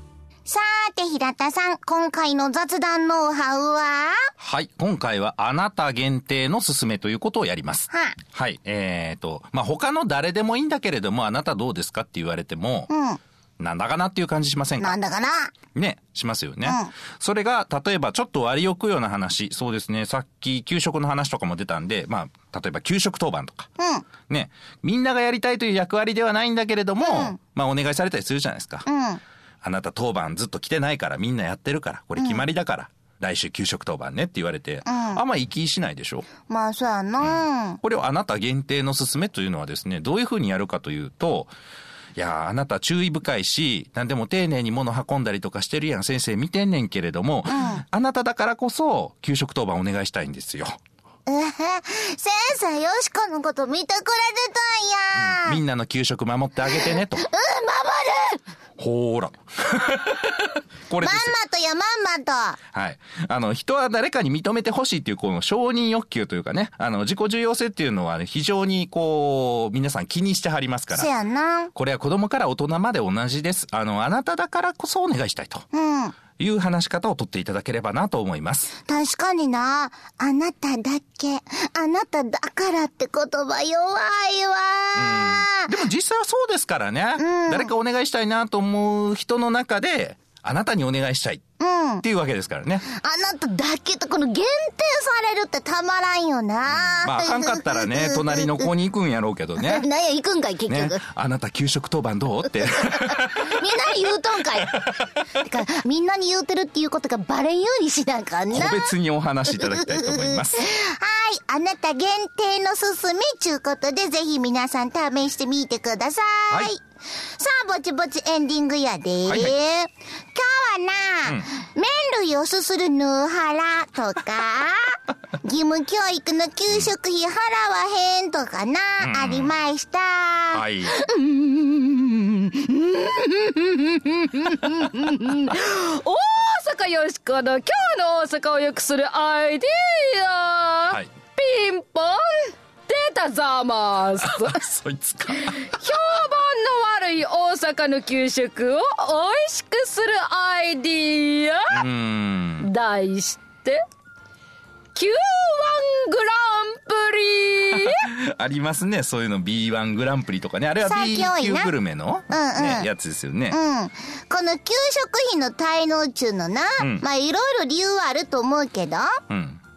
さーて平田さん今回の雑談ノウハウははい。今回は、あなた限定のすすめということをやります。はあはい。えーと、まあ、他の誰でもいいんだけれども、あなたどうですかって言われても、なんだかなっていう感じしませんかなんだかなね、しますよね。それが、例えばちょっと割り置くような話、そうですね、さっき給食の話とかも出たんで、まあ、例えば給食当番とか、ね、みんながやりたいという役割ではないんだけれども、まあお願いされたりするじゃないですか。あなた当番ずっと来てないから、みんなやってるから、これ決まりだから、来週給食当番ねって言われて、あんま行きしないでしょ。まあそうやな、これをあなた限定のすすめというのはですね、どういうふうにやるかというと、いやーあなた注意深いし、何でも丁寧に物運んだりとかしてるやん、先生見てんねんけれども、あなただからこそ、給食当番お願いしたいんですよ。先生、よしこのこと見てくれてたんや。みんなの給食守ってあげてねと。うん、守るほーら。 これでまんすよ。まとやまんまと。はい。あの、人は誰かに認めてほしいっていう、この承認欲求というかね、あの、自己重要性っていうのは、ね、非常にこう、皆さん気にしてはりますからせ。やな。これは子供から大人まで同じです。あの、あなただからこそお願いしたいと。うん。いう話し方をとっていただければなと思います。確かにな。あなただけ、あなただからって言葉弱いわ。でも実際はそうですからね。誰かお願いしたいなと思う人の中で、あなたにお願いしたいっていうわけですからね。あなただけとこの限定されるってたまらんよな。まあ、あかんかったらね、隣の子に行くんやろうけどね。 なんや、行くんかい、結局。ね、あなた給食当番どうって。みんなに言うとんかい。て か、みんなに言うてるっていうことがバレんようにしなあかんな。個別にお話しいただきたいと思います。はい。あなた限定のすすめちゅうことで、ぜひ皆さん試してみてください。はいさあ、ぼちぼちエンディングやで。はいはい今日はな、麺類をすするぬはらとか、義務教育の給食費払わへんとかな、ありました。はい。うー大阪よしこの今日の大阪を良くするアイディア、はいピンポン出たざます 評判そいつか。の悪い大阪の給食を美味しくするアイディア、うーん。題して9ワングランプ リありますね。そういうの B1 グランプリとかね。あれは最 B 強い級なグルメの、うんうんね、やつですよね。うん。この給食費の滞納中のな、んまあいろいろ理由はあると思うけど、うん。